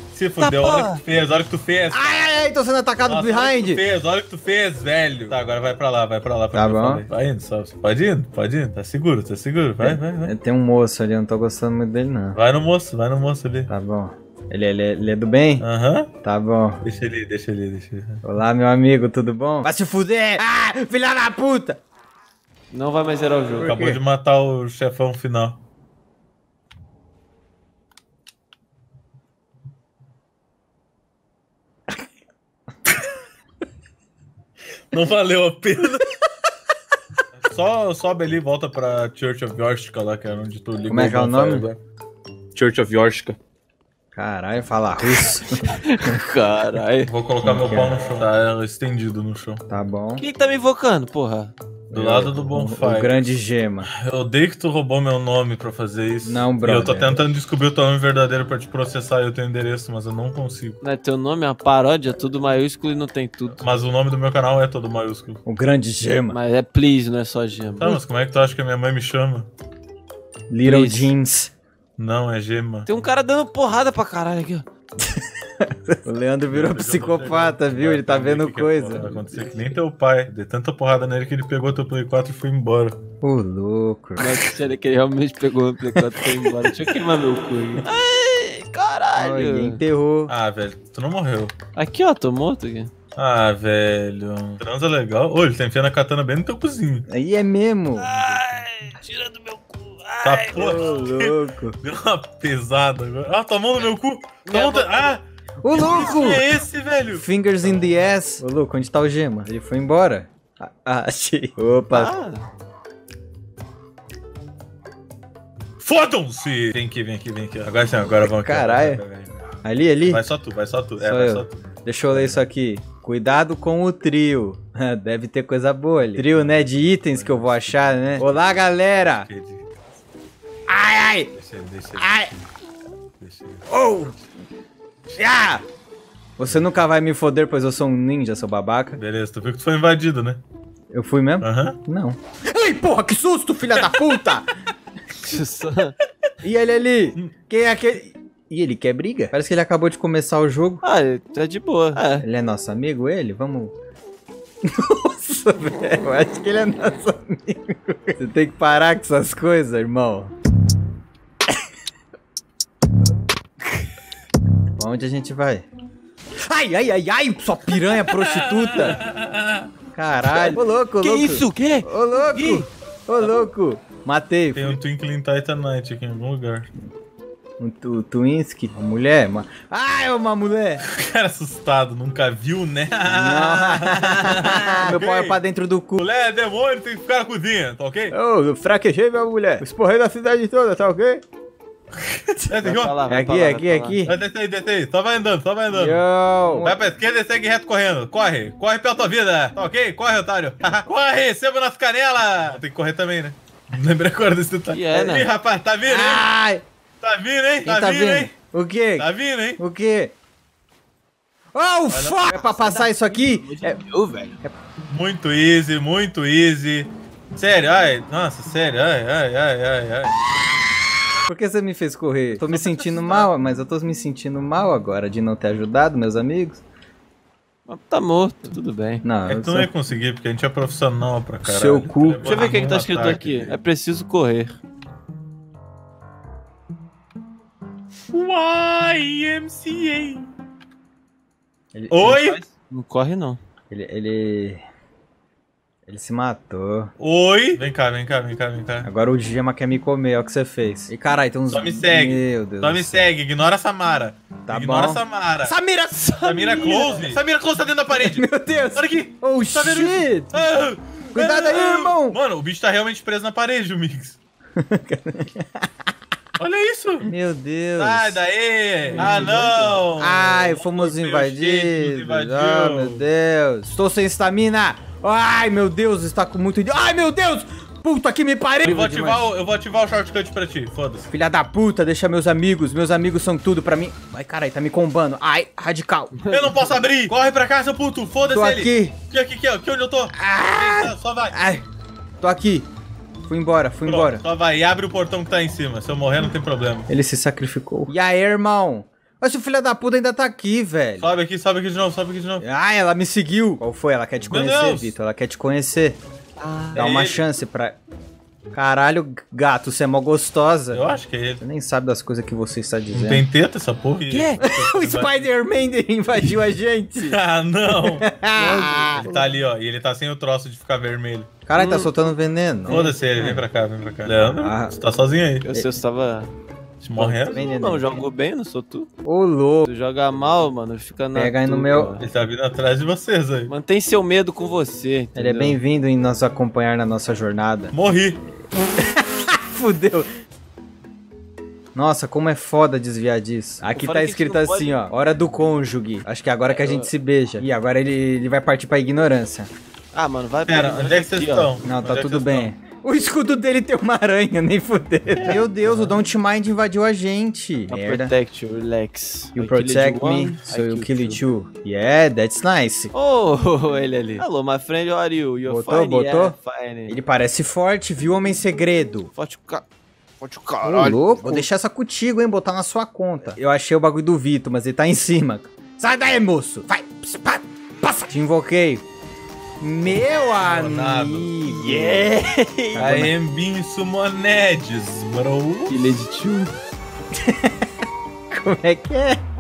Se fudeu, Tá, olha o que tu fez, olha o que tu fez. Ai, ai, ai, tô sendo atacado Nossa, olha o que tu behind. fez, olha o que tu fez, velho. Tá, agora vai pra lá, vai pra lá. pra Tá bom. Vai indo, só. Pode ir, pode ir. Tá seguro, tá seguro. Vai, vai, vai. Tem um moço ali, eu não tô gostando muito dele, não. Vai no moço, vai no moço ali. Tá bom. Ele, ele, ele é do bem? Aham. Tá bom. Deixa ele, deixa ele, deixa ele. Olá, meu amigo, tudo bom? Vai se fuder! Ah, filha da puta! Não vai mais zerar o jogo. Acabou de matar o chefão final. Não valeu a pena. Só sobe ali e volta pra Church of Yorstka lá, que era onde tu ligou Como é que é o nome? agora. Church of Yorstka. Caralho, fala russo. Caralho. Vou colocar meu pau é? no chão. Tá estendido no chão. Tá bom. Quem tá me invocando, porra? Do lado do O bonfire. grande gema. Eu odeio que tu roubou meu nome pra fazer isso. Não, E eu tô brother. tentando descobrir o teu nome verdadeiro pra te processar e o teu endereço, mas eu não consigo. Não é teu nome, é uma paródia, tudo maiúsculo e não tem tudo. Mas o nome do meu canal é todo maiúsculo. O grande gema. Mas é please, não é só gema. Tá, mas como é que tu acha que a minha mãe me chama? Little Please. Jeans. Não, é Gema. Tem um cara dando porrada pra caralho aqui, ó. O Leandro virou psicopata, viu? Ele tá vendo Vai coisa. acontecer que nem teu pai. Dei tanta porrada nele que ele pegou teu Play 4 e foi embora. Ô, louco. Mas olha que ele realmente pegou o Play 4 e foi embora. Deixa eu queimar meu cu. aqui. Ai, caralho. enterrou. Ah, velho, tu não morreu. Aqui, ó, tô morto aqui. Ah, velho. Transa legal. Ô, ele tá enfiando a katana bem no teu cozinho. Aí é mesmo. Ai, tira do meu cu. Tá, Ô, porra. louco. Deu uma pesada agora. Ah, tua mão no meu cu. Tua mão tá... Ah, Ô, louco! que é esse, velho? Fingers in the ass. Ô, louco, onde tá o gema? Ele foi embora. Ah, ah, achei. Opa. Ah, Fodam-se! Vem aqui, vem aqui, vem aqui. Agora sim, agora vamos aqui. Caralho. Ali, ali? Vai só tu, vai só tu. É, Só vai eu. só tu. Deixa eu ler isso aqui. Cuidado com o trio. Deve ter coisa boa ali. Trio, né, de itens que eu vou achar, né? Olá, galera. Entendi. Ai, ai. Deixa ele, deixa ele. Ai. Deixa ele. Oh. Ah. Você nunca vai me foder, pois eu sou um ninja, seu babaca. Beleza, tu viu que tu foi invadido, né? Eu fui mesmo? Aham. Não. Ai, porra, que susto, filha da puta! e ele ali? Quem é aquele... E ele quer briga? Parece que ele acabou de começar o jogo. ah, tá de boa. É. Ele é nosso amigo, ele? Vamos... Nossa, velho, eu acho que ele é nosso amigo. Você tem que parar com essas coisas, irmão. Onde a gente vai? Ai, ai, ai, ai, sua piranha prostituta. Caralho. Ô, louco, ô, Que louco. isso? O quê? Ô, louco. Ô, louco. Matei. Tem um Twinkling Titanite aqui em algum lugar. Um tu, Twinsky, uma mulher, uma... Ah, é uma mulher! Cara assustado, nunca viu, né? Não. Meu pau é pra dentro do cu. Mulher é demônio, tem que ficar na cozinha, tá ok? Ô, eu fraquejei minha mulher. Esporrei da cidade toda, tá ok? É, lá, É aqui, lá, é aqui, é aqui. Vai, desce aí, desce aí. Só vai andando, só vai andando. Yo! Vai pra esquerda e segue reto correndo. Corre, corre pela tua vida. Tá ok? Corre, otário. corre, receba nas canelas. Tem que correr também, né? Não lembrei agora desse detalhe. É, né? Ih, rapaz, tá vindo, hein? Ai! Tá vindo, hein? Quem tá vindo, hein? O quê? Tá vindo, hein? O quê? Oh, fuck! É pra passar isso aqui? É... Eu, velho. Muito easy, muito easy. Sério, ai, nossa, sério, ai, ai, ai, ai, ai. Por que você me fez correr? Tô me sentindo mal, mas eu tô me sentindo mal agora de não ter ajudado meus amigos. Mas Tá morto, tudo bem. Não, É que eu tu só... não ia conseguir, porque a gente é profissional pra caralho. Seu cu. Deixa eu ver o que, que tá escrito aqui. É preciso correr. YMCA. Ele, Oi? Não corre, não. Ele, ele... Ele se matou. Oi? Vem cá, vem cá, vem cá, vem cá. Agora o Gema quer me comer, olha o que você fez. E caralho, tem uns... Só me segue. Meu Deus Só me céu. segue, ignora a Samara. Tá ignora bom. a Samara. Samira! Samira Close. Samira Close tá dentro da parede. Meu Deus! Olha aqui. Oh, Tá shit! Ah, Cuidado aí, ah, irmão. Mano, o bicho tá realmente preso na parede, o Mix. Olha isso. Meu Deus! Sai daí. Ah, não. Ai, fomos invadidos. Ah, meu Deus. Estou sem estamina. Ai, meu Deus, está com muito... Ai, meu Deus! Puta que me pariu! Eu vou ativar o, eu vou ativar o shortcut pra ti, foda-se. Filha da puta, deixa meus amigos. Meus amigos são tudo pra mim. Ai, caralho, tá me combando. Ai, radical. Eu não posso abrir. Corre pra cá, seu puto. Foda-se ele. aqui. Aqui, aqui, aqui. Aqui onde eu tô. Ah! Só vai. Ai, tô aqui. Fui embora, fui Pronto, embora. Só vai. E abre o portão que tá em cima. Se eu morrer, não tem problema. Ele se sacrificou. E aí, irmão? Mas o filho da puta ainda tá aqui, velho. Sobe aqui, sobe aqui de novo, sobe aqui de novo. Ah, ela me seguiu. Qual foi? Ela quer te conhecer. Vitor. Ela quer te conhecer. Dá uma ele. chance pra... Caralho, gato, você é mó gostosa. Eu acho que é ele. Você nem sabe das coisas que você está Não dizendo. tem teta essa porra? Quê? o Spider-Man invadiu a gente. Ah, não. Ah. ele tá ali, ó. E ele tá sem o troço de ficar vermelho. Caralho, tá soltando veneno. Foda-se ele, vem pra cá, vem pra cá. Leandro, Ah. você tá sozinho aí. Eu sei, você tava. Morrendo. Vem, Não, jogo bem, não sou tu. Ô, louco. Tu joga mal, mano, fica na. Pega aí no meu- Ele tá vindo atrás de vocês aí. Mantém seu medo com você. Ele é entendeu? bem-vindo em nos acompanhar na nossa jornada. Morri. Fudeu. Nossa, como é foda desviar disso. Aqui tá escrito assim, ó. Hora do cônjuge. Acho que é agora que a gente se beija. E agora ele, ele vai partir pra ignorância. Ah, mano, vai Pera, onde é que vocês estão? Não, Onde tá é tudo bem. O escudo dele tem uma aranha, nem fuder. Meu Deus, o Don't Mind invadiu a gente. I'll Merda. protect you, relax. You I protect one, me, so I you kill two. too. Yeah, that's nice. Oh, ele ali. Hello, my friend, how are you? You're Botou, fine? botou? Yeah, fine. Ele parece forte, viu, homem segredo? Forte o. Forte o Ô, caralho. louco. Vou deixar essa contigo, hein? Botar na sua conta. Eu achei o bagulho do Vitor, mas ele tá em cima. Sai daí, moço! Vai! pa- Passa! Te invoquei. Meu amigo! Yeah! I am being summoned, bro. Que legítimo. Como é que é?